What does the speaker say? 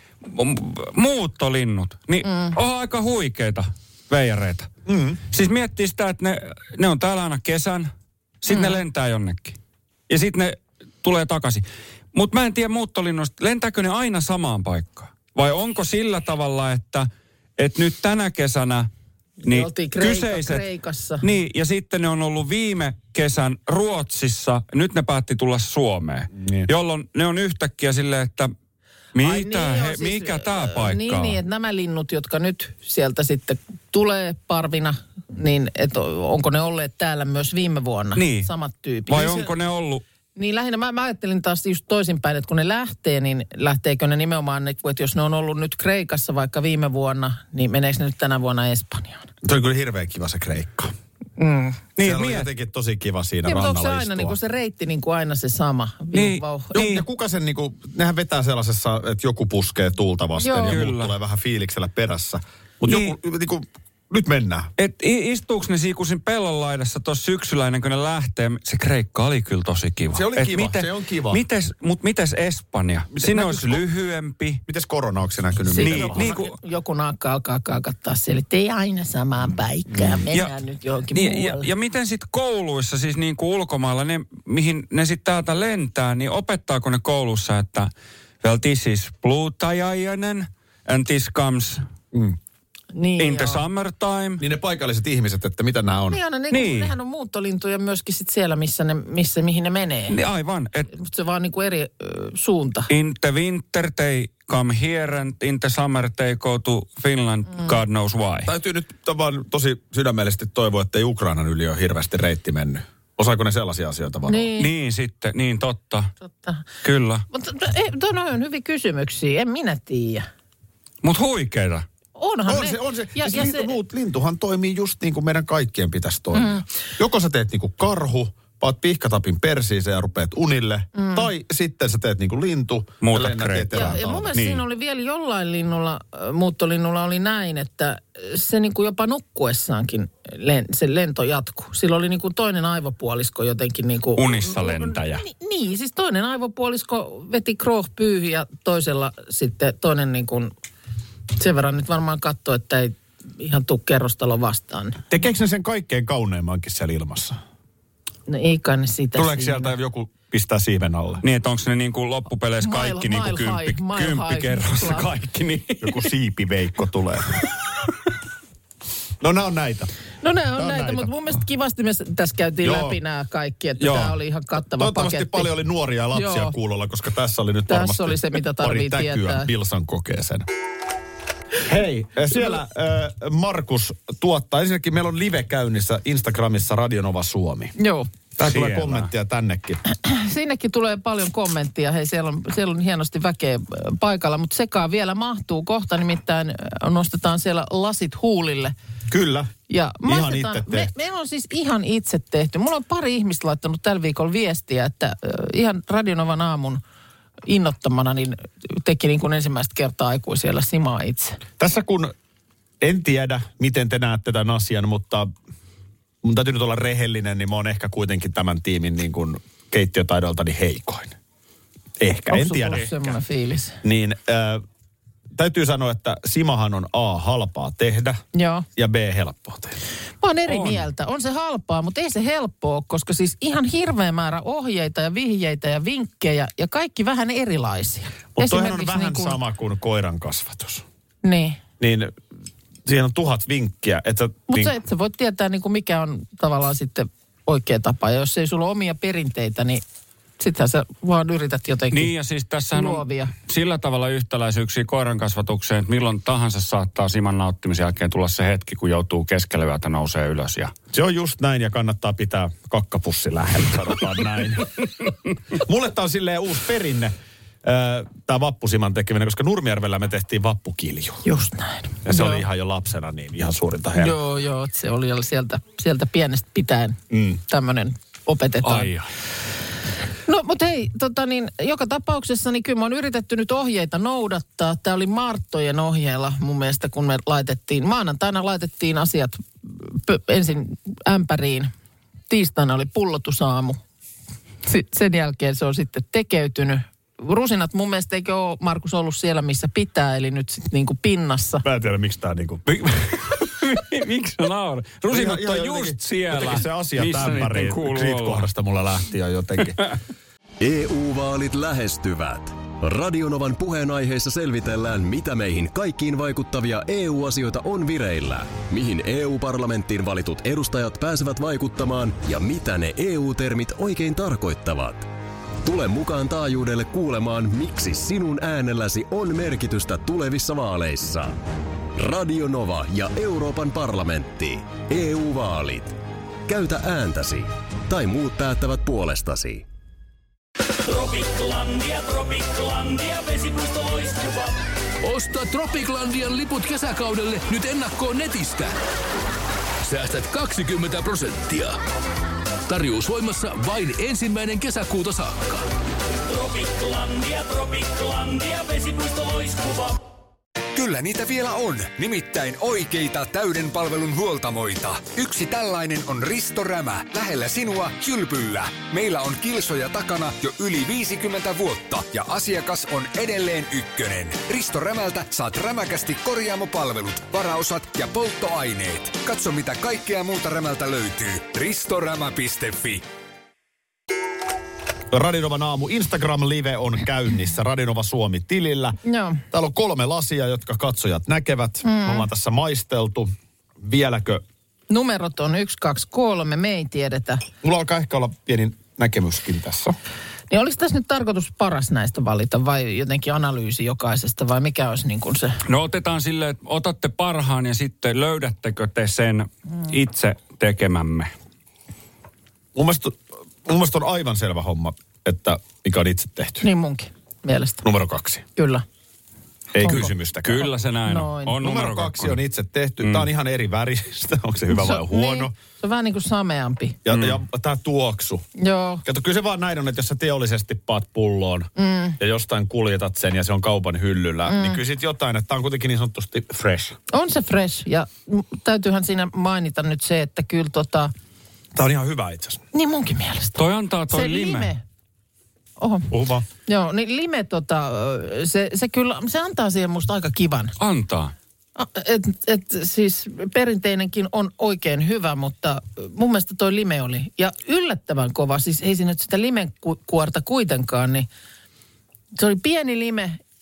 m- muuttolinnut, niin mm. on aika huikeita veijareita. Mm. Siis miettii sitä, että ne, ne on täällä aina kesän, sitten mm. ne lentää jonnekin. Ja sitten ne tulee takaisin. Mutta mä en tiedä muuttolinnoista, lentääkö ne aina samaan paikkaan? Vai onko sillä tavalla, että, että nyt tänä kesänä niin oltiin Kreika- kyseiset, Kreikassa. niin, ja sitten ne on ollut viime kesän Ruotsissa, nyt ne päätti tulla Suomeen. Niin. Niin. Jolloin ne on yhtäkkiä silleen, että mitä, Ai niin, he, joo, siis, mikä äh, tämä paikka Niin, on? niin, että nämä linnut, jotka nyt sieltä sitten tulee parvina, niin et o- onko ne olleet täällä myös viime vuonna? Niin. Samat tyypit. Vai Niin se- onko ne ollut, Niin lähinnä mä, mä ajattelin taas just toisinpäin, että kun ne lähtee, niin lähteekö ne nimenomaan, ne- että jos ne on ollut nyt Kreikassa vaikka viime vuonna, niin meneekö ne nyt tänä vuonna Espanjaan? Se on kyllä hirveän kiva se Kreikka. niin, Siellä on miet- jotenkin tosi kiva siinä Niin, mutta onko se rannalla aina istua. niin kuin se reitti niin kuin aina se sama? Niin, Vau- niin. Ja kuka sen niinku, nehän vetää sellaisessa, että joku puskee tuulta vasten Joo. Joo. ja muut Kyllä. tulee vähän fiiliksellä perässä. Mutta Niin. niin. joku, niinku, nyt mennään. et i- istuuko ne siikusin pellon laidassa tuossa syksyllä ennen kuin ne lähtee? Se Kreikka oli kyllä tosi kiva. Se oli kiva, se on kiva. Mites, mut mites Espanja? Miten- Sinne näkyykö- olisi lyhyempi. Mites korona, onko se näkynyt? Sitten mitään? Niin, joku, niin niin kun- joku naakka alkaa kakattaa siellä, että ei aina samaan paikkaan, mennään ja, nyt johonkin niin, ja, muualle. ja miten sitten kouluissa, siis niin kuin ulkomailla, ne, mihin ne sitten täältä lentää, niin opettaako ne koulussa, että well this is blue tajainen and this comes mm. Niin in the joo. summertime. Niin ne paikalliset ihmiset, että mitä nämä on. Niin on, ne, niin. Niin. nehän on muuttolintuja myöskin sit siellä, missä ne, missä, mihin ne menee. Niin aivan, että Mutta se vaan niinku eri ö, suunta. in the winter they come here and in the summer they go to Finland, God knows why. Täytyy nyt vaan tosi sydämellisesti toivoa, että ei Ukrainan yli ole hirveästi reitti mennyt. Osaako ne sellaisia asioita vaan? Niin, niin. Niin sitten, niin totta, totta. kyllä. Mutta no on hyviä kysymyksiä, en minä tiedä. Mutta huikeita. Onhan On ne. se, on se. Ja, siis ja lintu, se Muut, lintuhan toimii just niin kuin meidän kaikkien pitäisi toimia. Mm. Joko sä teet niin kuin karhu, paat pihkatapin persiinsä ja rupeat unille, mm. tai sitten sä teet niin kuin lintu Muutat ja lennät kreikkiä. ja, etelään ja mun talvella. mielestä niin. Niin. siinä oli vielä jollain linnulla, ö, muuttolinnulla oli näin, että se niinku jopa nukkuessaankin len, se lento jatkuu. Sillä oli niinku toinen aivopuolisko jotenkin niinku... Unissa lentäjä. Ni, niin, siis toinen aivopuolisko veti Krooh pyyhi ja toisella sitten toinen niin kuin, sen verran nyt varmaan katsoi, että ei ihan tuu kerrostalo vastaan. Tekeekö ne sen kaikkein kauneimmankin siellä ilmassa? No ei kai ne sitä Tuleeko siinä. sieltä joku pistää siiven alle? Niin, että onko ne niinku loppupeleissä Mile- kaikki niinku mile kymppi, high, mile kymppikerrossa high. kaikki, niin Joku siipiveikko tulee. no nämä on näitä. No ne on on näitä, näitä. mutta mun mielestä kivasti me s- tässä käytiin Joo. läpi nämä kaikki, että Joo. tämä oli ihan kattava Toivottavasti paketti. paljon oli nuoria ja lapsia Joo. Joo. kuulolla, koska tässä oli nyt Tässä varmasti oli se, mitä tarvii pari täkyä tietää. Pilsan kokeeseen. Hei, siellä äh, Markus tuottaa. Ensinnäkin meillä on live käynnissä Instagramissa Radionova Suomi. Joo. Tää Siellä. tulee kommenttia tännekin. Sinnekin tulee paljon kommenttia. Hei, siellä on, siellä on hienosti väkeä äh, paikalla, mutta sekaan vielä mahtuu. Kohta nimittäin äh, nostetaan siellä lasit huulille. Kyllä. Ja Ihan maistetaan- itse me, tehty. meillä on siis ihan itse tehty. Mulla on pari ihmistä laittanut tällä viikolla viestiä, että äh, ihan Radionovan aamun innottamana niin teki niin kuin ensimmäistä kertaa aikuisella simaa itse. Tässä kun en tiedä, miten te näette tämän asian, mutta mun täytyy nyt olla rehellinen, niin mä oon ehkä kuitenkin tämän tiimin niin kuin keittiötaidoiltani heikoin. Ehkä, en sulla tiedä. ollut semmoinen fiilis? Niin äh, täytyy sanoa, että simahan on A, halpaa tehdä Joo. ja B, helppoa tehdä. Mä oon eri on. mieltä. On se halpaa, mutta ei se helppoa, ole, koska siis ihan hirveä määrä ohjeita ja vihjeitä ja vinkkejä ja kaikki vähän erilaisia. Mutta toihan on Esimerkiksi vähän niin niin kuin- sama kuin koiran kasvatus. Niin. Niin siihen on tuhat vinkkiä, että Mutta niin, sä et sä voi tietää, niin kuin mikä on tavallaan sitten oikea tapa. Ja jos ei sulla ole omia perinteitä, niin sittenhän sä vaan yrität jotenkin. Niin ja siis tässä on Luovia. sillä tavalla yhtäläisyyksiä koiran kasvatukseen, että milloin tahansa saattaa siman nauttimisen jälkeen tulla se hetki, kun joutuu keskellä yötä nousee ylös. Ja... se on just näin ja kannattaa pitää kakkapussi lähellä, sanotaan näin. Mulle tämä on silleen uusi perinne, tämä vappusiman tekeminen, koska Nurmijärvellä me tehtiin vappukilju. Just näin. Ja se joo. oli ihan jo lapsena niin ihan suurinta herää. Joo, joo, se oli jo sieltä, sieltä pienestä pitäen mm. tämmöinen opetetaan. Ai, ai. No mutta hei, tota niin, joka tapauksessa niin kyllä mä oon yritetty nyt ohjeita noudattaa. Tämä oli Marttojen ohjeella mun mielestä, kun me laitettiin, maanantaina laitettiin asiat pö, ensin ämpäriin. Tiistaina oli pullotusaamu. Si- sen jälkeen se on sitten tekeytynyt. Rusinat mun mielestä eikö ole, Markus, ollut siellä missä pitää, eli nyt sitten niinku pinnassa. Mä en tiedä, miksi tämä niinku... Miksi sä naura? Rusinat on just siellä, Jotenkin se asia missä tämpäri, niiden kuuluu siitä olla. kohdasta mulla lähti jo jotenkin. EU-vaalit E lähestyvät. Radionovan puheenaiheessa selvitellään, mitä meihin kaikkiin vaikuttavia EU-asioita on vireillä, mihin EU-parlamenttiin valitut edustajat pääsevät vaikuttamaan ja mitä ne EU-termit oikein tarkoittavat. Tule mukaan taajuudelle kuulemaan, miksi sinun äänelläsi on merkitystä tulevissa vaaleissa. Radio Nova ja Euroopan parlamentti. EU-vaalit. Käytä ääntäsi. Tai muut päättävät puolestasi. Osta Tropiklandian liput kesäkaudelle nyt ennakkoon netistä. Säästät 20 prosenttia. Tarjous voimassa vain ensimmäinen kesäkuuta saakka. Kyllä niitä vielä on, nimittäin oikeita täyden palvelun huoltamoita. Yksi tällainen on Risto Rämä, lähellä sinua, kylpyllä. Meillä on kilsoja takana jo yli 50 vuotta ja asiakas on edelleen ykkönen. Risto Rämältä saat rämäkästi korjaamopalvelut, varaosat ja polttoaineet. Katso mitä kaikkea muuta Rämältä löytyy. ristorämä.fi Radinovan aamu Instagram-live on käynnissä Radinova Suomi-tilillä. Joo. Täällä on kolme lasia, jotka katsojat näkevät. Mm. Me ollaan tässä maisteltu. Vieläkö? Numerot on 1, 2, 3, me ei tiedetä. Mulla alkaa ehkä olla pieni näkemyskin tässä. Niin oliko tässä nyt tarkoitus paras näistä valita vai jotenkin analyysi jokaisesta vai mikä olisi niin kuin se? No otetaan sille, että otatte parhaan ja sitten löydättekö te sen itse tekemämme. Mun mielestä, mun mielestä on aivan selvä homma, että mikä on itse tehty. Niin munkin mielestä. Numero kaksi. Kyllä. Ei Onko? kysymystä. Kyllä se näin on. Noin. on Numero, numero kaksi on itse tehty. Mm. Tämä on ihan eri väristä. Onko se hyvä Se vai on- huono? Niin, se on vähän niin kuin sameampi. Ja, mm. ja tämä tuoksu. Joo. Kato, kyllä se vaan näin on, että jos sä teollisesti paat pulloon mm. ja jostain kuljetat sen ja se on kaupan hyllyllä, mm. niin kyllä sit jotain, että tämä on kuitenkin niin sanotusti fresh. On se fresh ja m- täytyyhän siinä mainita nyt se, että kyllä tota, Tämä on ihan hyvä itse asiassa. niin munkin mielestä. Toi antaa toi se lime. Oho. Puhu vaan. Joo, niin lime tota, ö, se, se kyllä, se antaa siihen musta aika kivan. Antaa. A- Et, et, siis perinteinenkin on oikein hyvä, mutta mun mielestä toi lime oli. Ja yllättävän kova, siis ei siinä nyt sitä limen ku- kuorta kuitenkaan, niin se oli pieni lime,